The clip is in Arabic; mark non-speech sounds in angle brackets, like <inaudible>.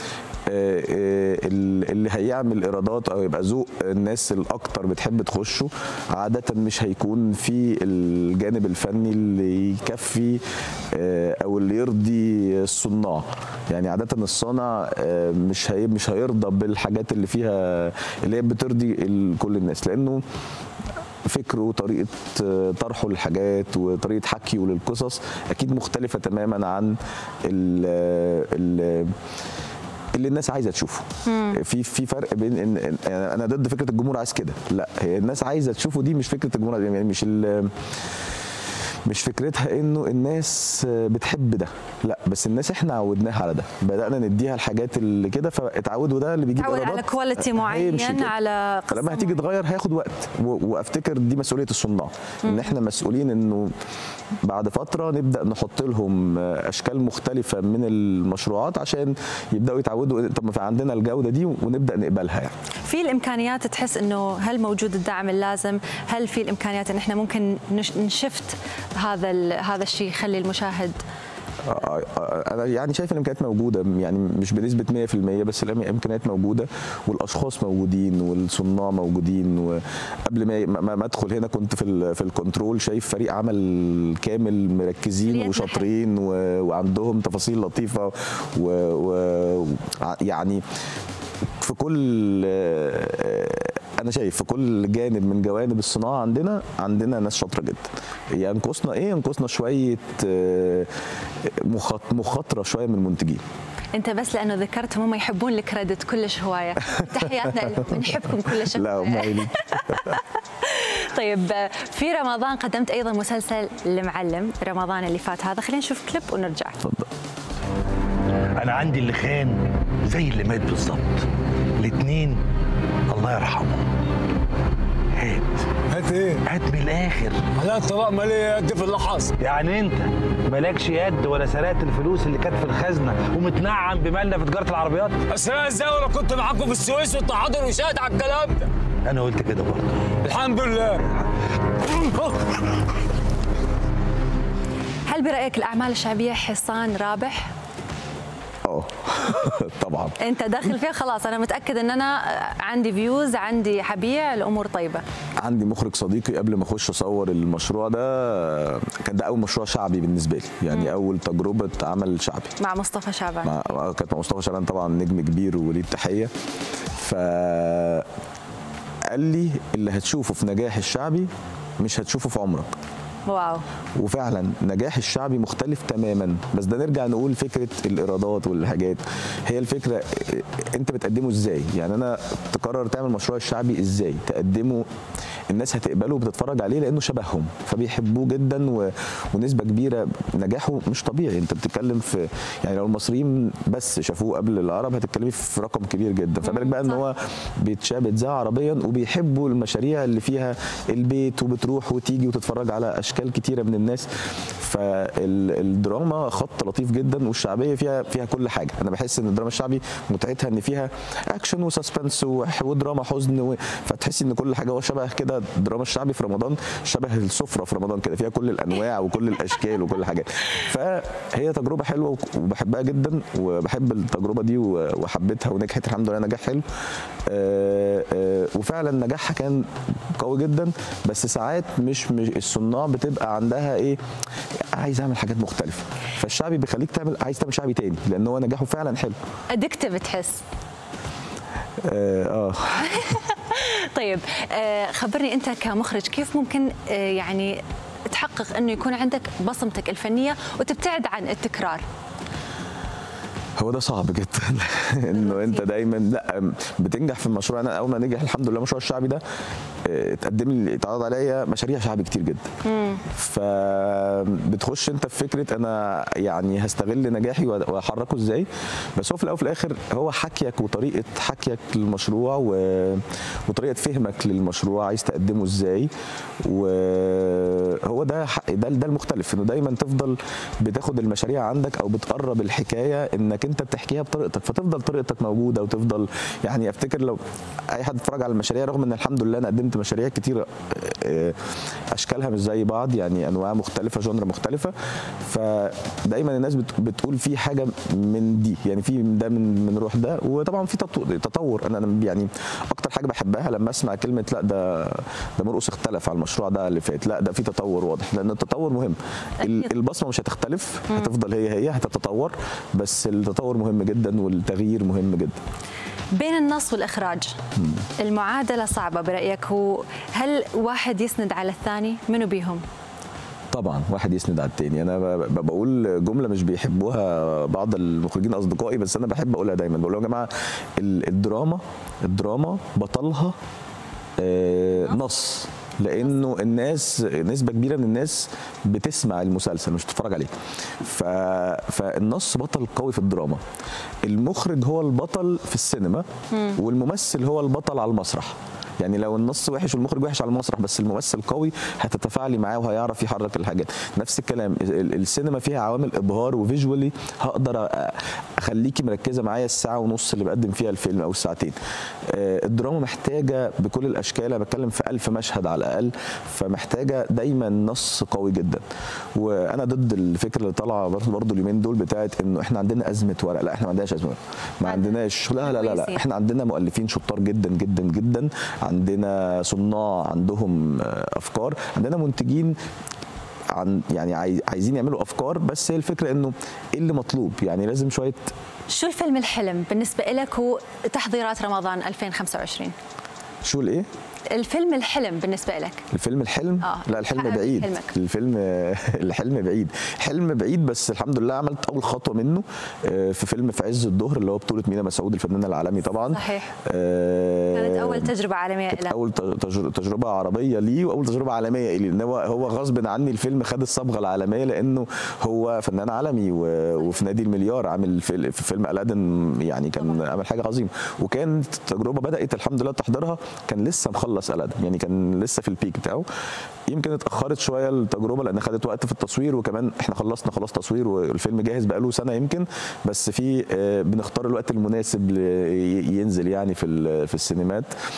اللي هيعمل إيرادات أو يبقى ذوق الناس الأكتر بتحب تخشه عادة مش هيكون في الجانب الفني اللي يكفي آه، أو اللي يرضي الصناع. يعني عادة الصانع آه، مش هي مش هيرضى بالحاجات اللي فيها اللي هي بترضي كل الناس. لأنه فكره وطريقة طرحه للحاجات وطريقة حكيه للقصص أكيد مختلفة تماما عن ال ال اللي الناس عايزة تشوفه. في في فرق بين إن إن- يعني أنا ضد فكرة الجمهور عايز كده. لا هي الناس عايزة تشوفه دي مش فكرة الجمهور يعني مش مش فكرتها انه الناس بتحب ده. لا بس الناس إحنا عودناها على ده. بدأنا نديها الحاجات اللي كده فاتعودوا ده اللي بيجيب تعود على كواليتي معين. على فلما هتيجي. تغير هياخد وقت. وافتكر دي مسؤولية الصناع. ان إحنا مسؤولين انه بعد فترة نبدأ نحط لهم أشكال مختلفة من المشروعات عشان يبدأوا يتعودوا. طب ما في عندنا الجودة دي ونبدأ نقبلها يعني. في الإمكانيات تحس إنه هل موجود الدعم اللازم؟ هل في الإمكانيات إن إحنا ممكن نش- نشفت هذا هذا الشيء يخلي المشاهد آه، آه، أنا يعني شايف الإمكانيات موجودة يعني مش بنسبة 100% بس الإمكانيات موجودة والأشخاص موجودين والصناع موجودين وقبل ما ما أدخل هنا كنت في في الكنترول شايف فريق عمل كامل مركزين وشاطرين وعندهم تفاصيل لطيفة و, و ع- يعني في كل آه، أنا شايف في كل جانب من جوانب الصناعة عندنا عندنا ناس شاطرة جدا. ينقصنا إيه؟ ينقصنا شوية آه، مخاط- مخاطرة شوية من المنتجين. أنت بس لأنه ذكرتهم هم يحبون الكريدت كلش هواية. تحياتنا لهم بنحبكم كلش. لا. قايلين <laughs> طيب في رمضان قدمت أيضا مسلسل المعلم رمضان اللي فات هذا. خلينا نشوف كليب ونرجع. اتفضل أنا عندي اللي خان زي اللي مات بالظبط الاتنين الله يرحمه. هات. هات إيه؟ هات من الآخر لا الطلاق مالي قد في اللي حصل. يعني أنت مالكش يد ولا سرقت الفلوس اللي كانت في الخزنة ومتنعم بمالنا في تجارة العربيات؟ اسرع إزاي وأنا كنت معاكم في السويس والتحاضر وشاهد على الكلام ده. أنا قلت كده برضه. الحمد لله. هل برأيك الأعمال الشعبية حصان رابح؟ آه <laughs> طبعا. أنت داخل فيها خلاص. أنا متاكد إن أنا عندي فيوز عندي حبيع الأمور طيبة. عندي مخرج صديقي قبل ما أخش أصور المشروع ده كان ده أول مشروع شعبي بالنسبة لي. يعني أول تجربة عمل شعبي. مع مصطفى شعبان. مع كانت مع مصطفى شعبان طبعا نجم كبير وليه التحيه ف قال لي اللي هتشوفه في نجاح الشعبي مش هتشوفه في عمرك. واو. وفعلا نجاح الشعبي مختلف تماما. بس ده نرجع نقول فكرة الإيرادات والحاجات. هي الفكرة انت بتقدمه إزاي؟ يعني أنا تقرر تعمل مشروع الشعبي إزاي؟ تقدمه الناس هتقبله وبتتفرج عليه لأنه شبههم فبيحبوه جدا و... ونسبة كبيرة نجاحه مش طبيعي. انت بتتكلم في يعني لو المصريين بس شافوه قبل العرب هتتكلمي في رقم كبير جدا. فبالك بقى إن. هو بيتشاب بيتذاع عربيا وبيحبوا المشاريع اللي فيها البيت وبتروح وتيجي وتتفرج على أشكال كتيرة من الناس فالدراما خط لطيف جدا والشعبية فيها فيها كل حاجة. أنا بحس إن الدراما الشعبي متعتها إن فيها أكشن وسسبنس ودراما حزن و... فتحسي إن كل حاجة هو شبه كده. الدراما الشعبي في رمضان شبه السفرة في رمضان كده. فيها كل الأنواع وكل الأشكال وكل حاجات فهي تجربة حلوة وبحبها جدا وبحب التجربة دي وحبيتها ونجحت الحمد لله نجاح حلو. آه، آه، وفعلا نجاحها كان قوي جدا بس ساعات مش, مش الصناع بتبقى عندها إيه؟ عايز أعمل حاجات مختلفة. فالشعبي بيخليك تعمل عايز تعمل شعبي تاني لأن هو نجاحه فعلا حلو. ادكتيف تحس. آه, آه. <laughs> طيب آه، خبرني أنت كمخرج كيف ممكن آه، يعني تحقق إنه يكون عندك بصمتك الفنية وتبتعد عن التكرار؟ هو ده صعب جدا. <laughs> إنه أنت دايما لأ بتنجح في المشروع. أنا أول ما نجح الحمد لله المشروع الشعبي ده اتقدم لي اتعرض عليا مشاريع شعبي كتير جدا. فبتخش انت في فكرة أنا يعني هستغل نجاحي وأحركه إزاي. بس هو في الأول وفي الآخر هو حكيك وطريقة حكيك للمشروع و... وطريقة فهمك للمشروع عايز تقدمه إزاي. وهو ده حق ده ده المختلف انه دايما تفضل بتاخد المشاريع عندك أو بتقرب الحكاية انك انت بتحكيها بطريقتك فتفضل طريقتك موجودة وتفضل يعني افتكر لو أي حد اتفرج على المشاريع رغم إن الحمد لله أنا قدمت مشاريع كتير آه، أشكالها مش زي بعض يعني أنواع مختلفة جونرا مختلفة. فدايما الناس بت- بتقول في حاجة من دي يعني في ده من من روح ده. وطبعا في تطو- تطور. أنا يعني أكتر حاجة بحبها لما أسمع كلمة لا ده ده مرقص اختلف على المشروع ده اللي فات. لا ده في تطور واضح. لأن التطور مهم. البصمة مش هتختلف. هتفضل هي هي هتتطور. بس التطور مهم جدا والتغيير مهم جدا. بين النص والإخراج. المعادلة صعبة برأيك هو هل واحد يسند على الثاني؟ منو بيهم؟ طبعا واحد يسند على التاني. أنا بقول جملة مش بيحبوها بعض المخرجين أصدقائي بس أنا بحب أقولها دايما. بقول يا جماعة ال- الدراما الدراما بطلها آه، نص. لأنه الناس نسبة كبيرة من الناس بتسمع المسلسل مش بتتفرج عليه. ف... فالنص بطل قوي في الدراما. المخرج هو البطل في السينما والممثل هو البطل على المسرح. يعني لو النص وحش والمخرج وحش على المسرح بس الممثل قوي هتتفاعلي معاه وهيعرف يحرك الحاجات. نفس الكلام ال- السينما فيها عوامل إبهار وفيجوالي هقدر أخليكي مركزة معايا الساعة ونص اللي بقدم فيها الفيلم أو الساعتين. آه، الدراما محتاجة بكل الأشكال أنا بتكلم في ألف مشهد على الأقل فمحتاجة دايما نص قوي جدا. وأنا ضد الفكرة اللي طالعة برضه اليومين دول بتاعت إنه إحنا عندنا أزمة ورق. لا إحنا ما عندناش أزمة. ما عندناش لا لا لا, لا. إحنا عندنا مؤلفين شطار جدا جدا جدا. عندنا صناع عندهم أفكار عندنا منتجين عن يعني عاي- عايزين يعملوا أفكار بس هي الفكرة إنه إيه اللي مطلوب؟ يعني لازم شوية شو الفيلم الحلم بالنسبة لك وتحضيرات رمضان 2025 شو الإيه؟ الفيلم الحلم بالنسبة لك؟ الفيلم الحلم؟ آه، لا الحلم بعيد. حلمك. الفيلم <laughs> الحلم بعيد. حلم بعيد بس الحمد لله عملت أول خطوة منه آه، في فيلم في عز الظهر اللي هو بطولة مينا مسعود الفنان العالمي طبعا. صحيح. آه، كانت أول تجربة عالمية له أول تج- تجربة عربية ليه وأول تجربة عالمية ليه لأن هو هو غصب عني الفيلم خد الصبغة العالمية لأنه هو فنان عالمي وفي نادي المليار عامل في في فيلم ألادن يعني كان عامل حاجة عظيمة. وكانت التجربه بدأت الحمد لله تحضيرها كان لسه مخلص الادن يعني كان لسه في البيك بتاعه. يمكن اتأخرت شوية التجربة لأن خدت وقت في التصوير وكمان إحنا خلصنا خلاص تصوير والفيلم جاهز بقاله سنة يمكن. بس في آه، بنختار الوقت المناسب ينزل يعني في في السينمات